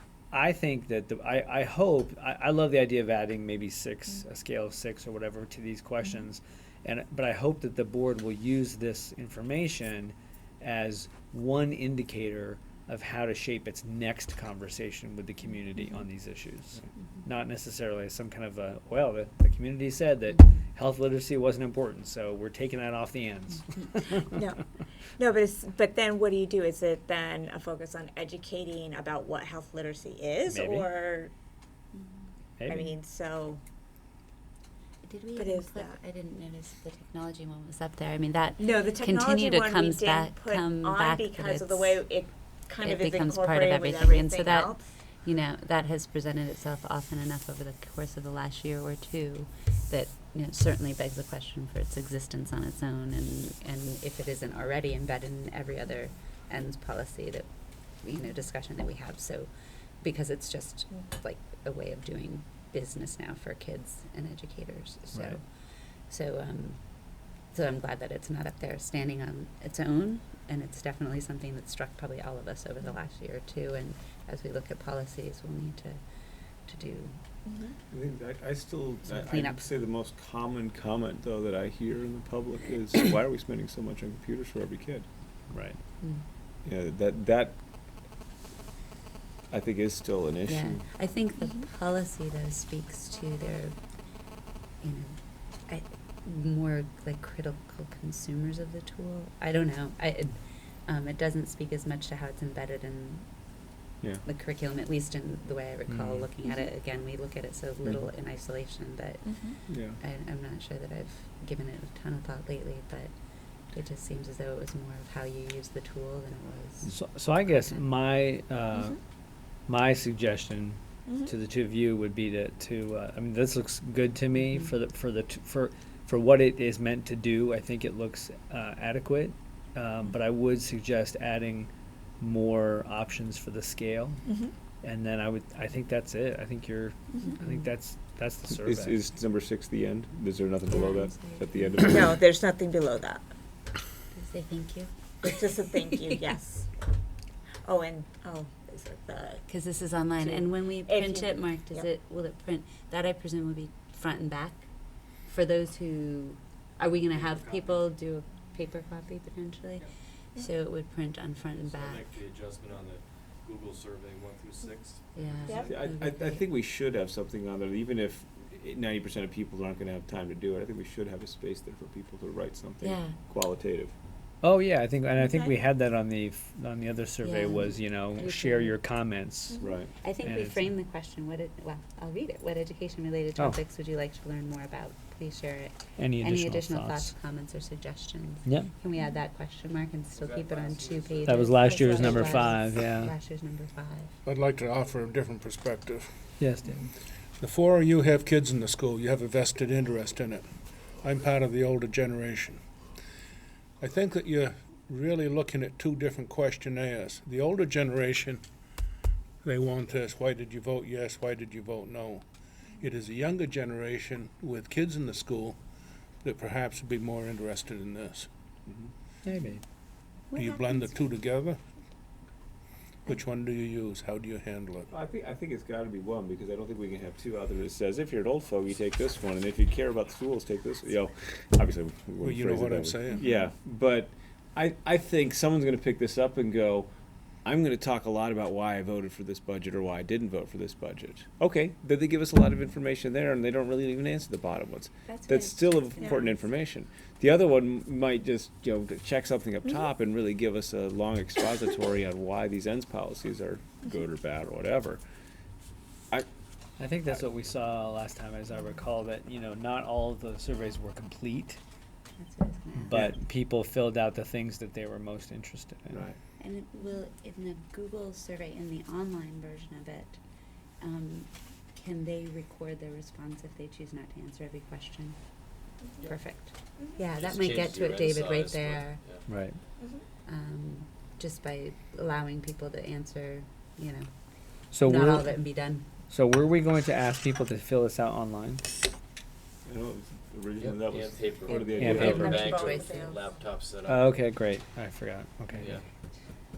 I think that the, I, I hope, I, I love the idea of adding maybe six, a scale of six or whatever to Mm-hmm. these questions. And, but I hope that the board will use this information as one indicator of how to shape its next conversation with the Mm-hmm. community on these issues. Not necessarily as some kind of a, well, the, the community said that health literacy wasn't important, so we're taking that off the ends. No, no, but it's, but then what do you do? Is it then a focus on educating about what health literacy is, Maybe. or Mm. I Maybe. mean, so Did we But even is put, that- I didn't notice if the technology one was up there. I mean, that no, the technology Continued, it one comes we didn't back- put come on back, but because of the it's- way it kind it of is becomes part of incorporated with everything, and so everything that- else. you know that has presented itself often enough over the course of the last year or two that you know, certainly begs the question for its existence on its own, and and if it isn't already embedded in every other ends policy that you know discussion that we have. So because it's just Mm. like a way of doing business now for kids and educators. So Right. so um, so I'm glad that it's not up there standing on its own, and it's definitely something that struck probably all of us over the last year or two. And as we look at policies, we'll need to to do. Mm-hmm. I think that, I still, Some I- I'd cleanup. say the most common comment, though, that I hear in the public is, why are we spending so much on computers for every kid? Right. You know, that, that, I think is still an Yeah, issue. I think the policy though speaks to their, you know, I, more like critical consumers of the tool. I don't know. I it, um, it doesn't speak as much to how it's embedded in Yeah. the curriculum, at least in the way I recall Mm. looking at it. Again, we look at it so little in isolation that Mm-hmm. Yeah. I, I'm not sure that I've given it a ton of thought lately, but it just seems as though it was more of how you use the tool than it was. So, so I guess Okay. my, uh, Mhm. my suggestion Mhm. to the two of you would be to, to, uh, I mean, this looks good to me Mhm. for the, for the, t- for, for what it is meant to do. I think it looks, uh, adequate. Um, but I would suggest adding more options for the scale. Mhm. And then I would, I think that's it. I think you're, I think Mhm. that's, that's the Is, survey. is number six the end? Is there nothing below Yeah, that, it's like- at the end of it? No, there's nothing below that. Did I say thank you? It's just a thank you. Yes. Oh, and oh, is it the Because this is online, To- and when we if print you- it, Mark, does yep. it, will it print, that I presume will be front and back? For those who, are we gonna have people do a paper copy potentially? Yep. So it would print on front and So back, make the adjustment on the Google survey one through six. yeah. Yep. I, I, I think we should have something on there, even if ninety percent of people aren't gonna have time to do it, I think we should have a space there for people to write something Yeah. qualitative. Oh, yeah, I think, and I think Okay. we had that on the, f- on the other survey Yeah. was, you know, You share can- your comments. Right. I think And we it's- framed the question, what, it- well, I'll read it, what education-related Oh. topics would you like to learn more about? Please share it. Any Any additional additional thoughts, thoughts? comments, or suggestions? Yep. Can we add that question mark and still Was that keep it on last two year's? pages? That was last That's year's last number year's- five, yeah. Last year's number five. I'd like to offer a different perspective. Yes, David. The four of you have kids in the school, you have a vested interest in it. I'm part of the older generation. I think that you're really looking at two different questionnaires. The older generation, they want this why did you vote yes, why did you vote no? It is a younger generation with kids in the school that perhaps would be more interested in this. Maybe. Do you blend the two together? Which one do you use? How do you handle it? I think, I think it's gotta be one, because I don't think we can have two out there that says, if you're an old fogey, take this one, and if you care about the schools, take this, you know, obviously. we wouldn't Well, you know phrase it what that I'm way. saying. Yeah, but I, I think someone's gonna pick this up and go, I'm gonna talk a lot about why I voted for this budget or why I didn't vote for this budget. Okay, then they give us a lot of information there, and they don't really even answer the bottom ones. That's still important information. The other one might just, you know, check something up top and really give us a long expository on why these ends policies are good or bad or whatever. I think that's what we saw last time, as I recall, that, you know, not all of the surveys were complete, That's what I was gonna ask. but people filled out the things that they were most interested in. And it will, in the Google survey, in the online version of it, um, can they record their response if they choose not to answer every question? Mm-hmm. Perfect. Yeah, Uh, that Just might change get the to it, red David, right size, but- there. yeah. Right. Um, just by allowing people to answer, you know, So not all of were, it and be done. so were we going to ask people to fill this out online? I know, it was originally that was And paper. part of the And idea. paper. Paper bags Both. or laptop setup. Oh, okay, great. I forgot. Okay. Yeah.